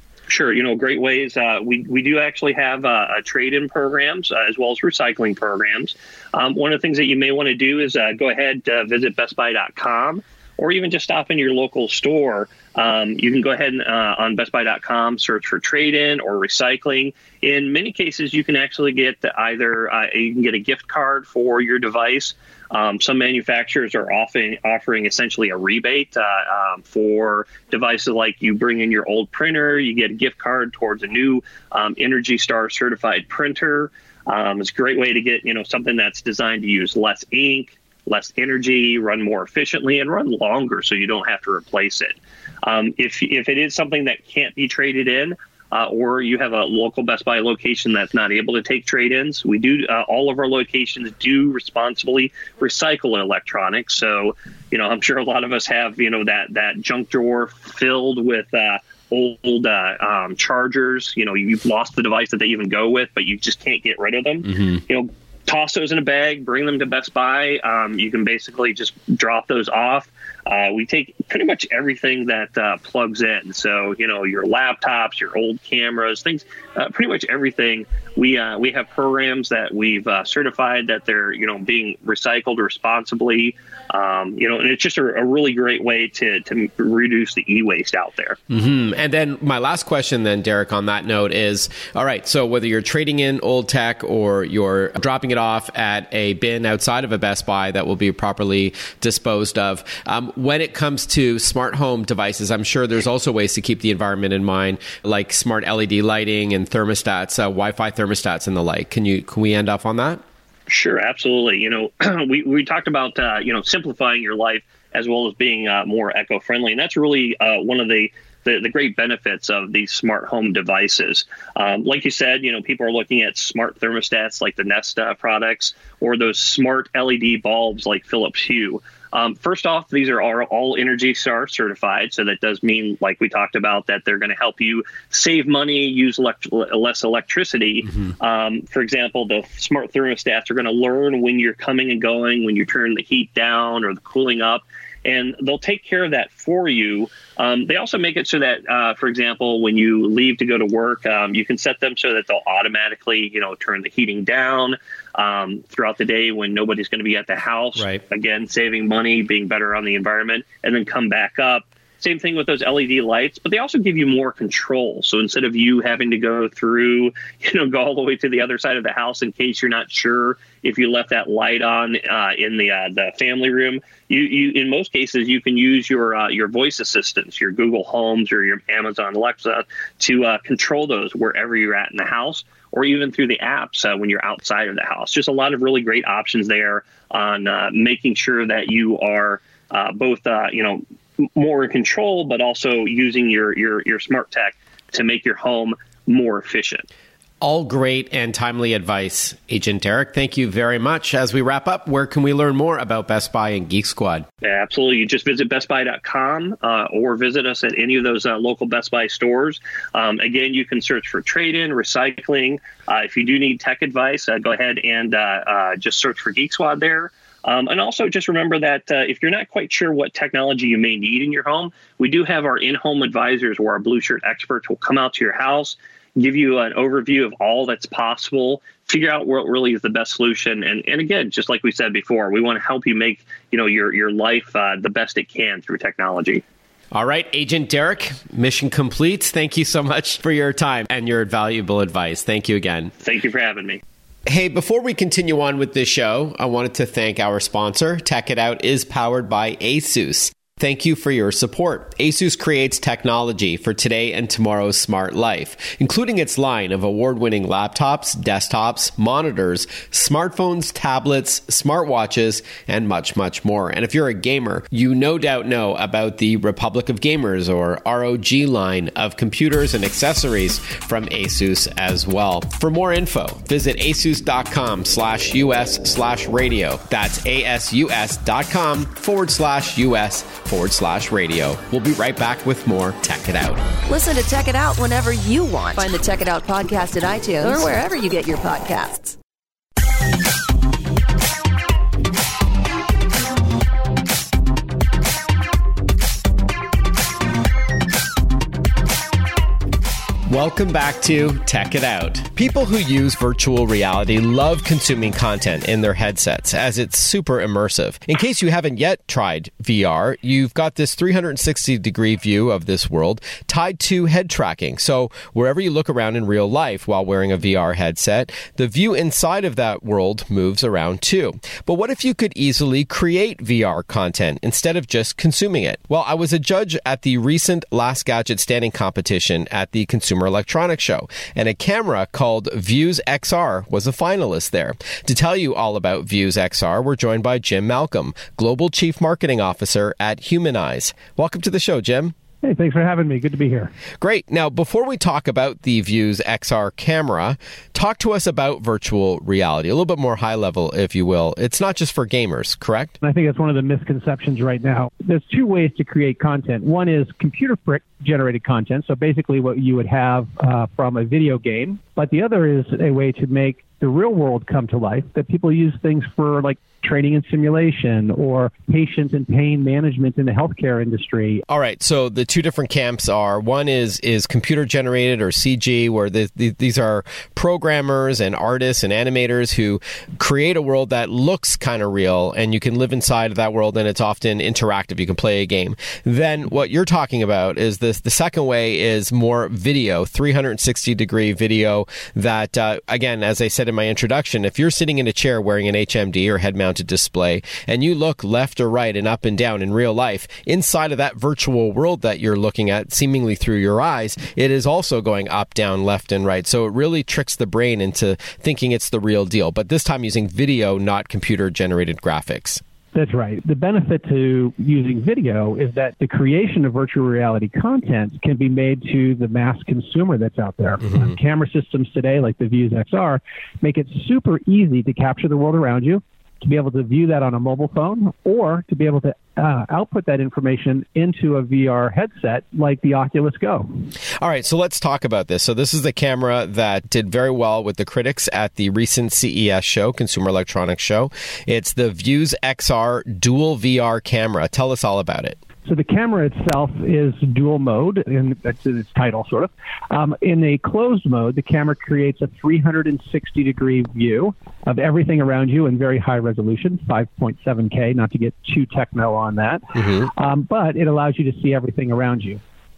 Sure, you know, great ways. Uh, we we do actually have uh, trade-in programs uh, as well as recycling programs. Um, one of the things that you may want to do is uh, go ahead uh, visit BestBuy.com or even just stop in your local store. Um, you can go ahead and uh, on BestBuy.com search for trade-in or recycling. In many cases, you can actually get either uh, you can get a gift card for your device. Um, some manufacturers are often offering essentially a rebate uh, um, for devices like you bring in your old printer, you get a gift card towards a new um, Energy Star certified printer. Um, it's a great way to get you know something that's designed to use less ink, less energy, run more efficiently, and run longer so you don't have to replace it. Um, if, if it is something that can't be traded in, uh, or you have a local Best Buy location that's not able to take trade-ins, we do. Uh, all of our locations do responsibly recycle electronics. So, you know, I'm sure a lot of us have, you know, that that junk drawer filled with. Uh, old uh, um, chargers. You know, you've lost the device that they even go with, but you just can't get rid of them. Mm-hmm. You know, toss those in a bag, bring them to Best Buy. Um, you can basically just drop those off. Uh, we take pretty much everything that uh, plugs in. So, you know, your laptops, your old cameras, things, uh, pretty much everything. We, uh, we have programs that we've uh, certified that they're, you know, being recycled responsibly. Um, you know, and it's just a, a, really great way to, to reduce the e waste out there. Mm-hmm. And then my last question, then, Derek, on that note is all right, so whether you're trading in old tech or you're dropping it off at a bin outside of a Best Buy that will be properly disposed of, um, when it comes to smart home devices, I'm sure there's also ways to keep the environment in mind, like smart LED lighting and thermostats, uh, Wi-Fi thermostats, and the like. Can you can we end off on that? Sure, absolutely. You know, we we talked about uh, you know simplifying your life as well as being uh, more eco-friendly, and that's really uh, one of the the, the, great benefits of these smart home devices. Um, like you said, you know, people are looking at smart thermostats like the Nest products or those smart LED bulbs like Philips Hue. Um, first off, these are all, all Energy Star certified, so that does mean, like we talked about, that they're going to help you save money, use elect- less electricity. Mm-hmm. Um, for example, the smart thermostats are going to learn when you're coming and going, when you turn the heat down or the cooling up and they'll take care of that for you. Um, they also make it so that, uh, for example, when you leave to go to work, um, you can set them so that they'll automatically, you know, turn the heating down um, throughout the day when nobody's going to be at the house. Right. Again, saving money, being better on the environment, and then come back up. Same thing with those LED lights, but they also give you more control. So instead of you having to go through, you know, go all the way to the other side of the house in case you're not sure if you left that light on uh, in the uh, the family room, you, you in most cases you can use your uh, your voice assistants, your Google Homes or your Amazon Alexa, to uh, control those wherever you're at in the house or even through the apps uh, when you're outside of the house. Just a lot of really great options there on uh, making sure that you are both, you know, more in control, but also using your your your smart tech to make your home more efficient. All great and timely advice, Agent Derek. Thank you very much. As we wrap up, where can we learn more about Best Buy and Geek Squad? Yeah, absolutely. You just visit bestbuy.com uh, or visit us at any of those uh, local Best Buy stores. Um, again, you can search for trade in, recycling. Uh, if you do need tech advice, uh, go ahead and uh, uh, just search for Geek Squad there. Um, and also just remember that uh, if you're not quite sure what technology you may need in your home, we do have our in home advisors where our blue shirt experts will come out to your house give you an overview of all that's possible, figure out what really is the best solution. And, and again, just like we said before, we want to help you make you know your your life uh, the best it can through technology. All right, Agent Derek, mission complete. Thank you so much for your time and your valuable advice. Thank you again. Thank you for having me. Hey, before we continue on with this show, I wanted to thank our sponsor. Tech It Out is powered by Asus. Thank you for your support. Asus creates technology for today and tomorrow's smart life, including its line of award winning laptops, desktops, monitors, smartphones, tablets, smartwatches, and much, much more. And if you're a gamer, you no doubt know about the Republic of Gamers or ROG line of computers and accessories from Asus as well. For more info, visit asus.com slash US slash radio. That's asus.com forward slash US forward slash radio. We'll be right back with more Tech It Out. Listen to Tech It Out whenever you want. Find the Tech It Out podcast at iTunes or wherever you get your podcasts. Welcome back to Tech It Out. People who use virtual reality love consuming content in their headsets as it's super immersive. In case you haven't yet tried VR, you've got this 360 degree view of this world tied to head tracking. So wherever you look around in real life while wearing a VR headset, the view inside of that world moves around too. But what if you could easily create VR content instead of just consuming it? Well, I was a judge at the recent Last Gadget Standing competition at the Consumer Electronics Show, and a camera called Vuze XR was a finalist there. To tell you all about Vuze XR, we're joined by Jim Malcolm, Global Chief Marketing Officer at HumanEyes. Welcome to the show, Jim. Hey, thanks for having me. Good to be here. Great. Now, before we talk about the Vuze XR camera, talk to us about virtual reality, a little bit more high level, if you will. It's not just for gamers, correct? I think that's one of the misconceptions right now. There's two ways to create content. One is computer generated content, so basically what you would have uh, from a video game. But the other is a way to make the real world come to life, that people use things for like training and simulation or patient and pain management in the healthcare industry. All right, so the two different camps are one is is computer generated or CG where the, the, these are programmers and artists and animators who create a world that looks kind of real and you can live inside of that world and it's often interactive you can play a game. Then what you're talking about is this the second way is more video, 360 degree video that uh, again as I said in my introduction, if you're sitting in a chair wearing an HMD or head mounted display and you look left or right and up and down in real life, inside of that virtual world that you're looking at, seemingly through your eyes, it is also going up, down, left, and right. So it really tricks the brain into thinking it's the real deal, but this time using video, not computer generated graphics. That's right. The benefit to using video is that the creation of virtual reality content can be made to the mass consumer that's out there. Mm-hmm. camera systems today, like the Vuze XR, make it super easy to capture the world around you to be able to view that on a mobile phone or to be able to uh, output that information into a VR headset like the Oculus Go. All right, so let's talk about this. So, this is the camera that did very well with the critics at the recent CES show, Consumer Electronics Show. It's the Vuze XR Dual VR camera. Tell us all about it. So the camera itself is dual mode, and that's in its title, sort of. Um, in a closed mode, the camera creates a 360 degree view of everything around you in very high resolution, 5.7K, not to get too techno on that. Mm-hmm. Um, but it allows you to see everything around you.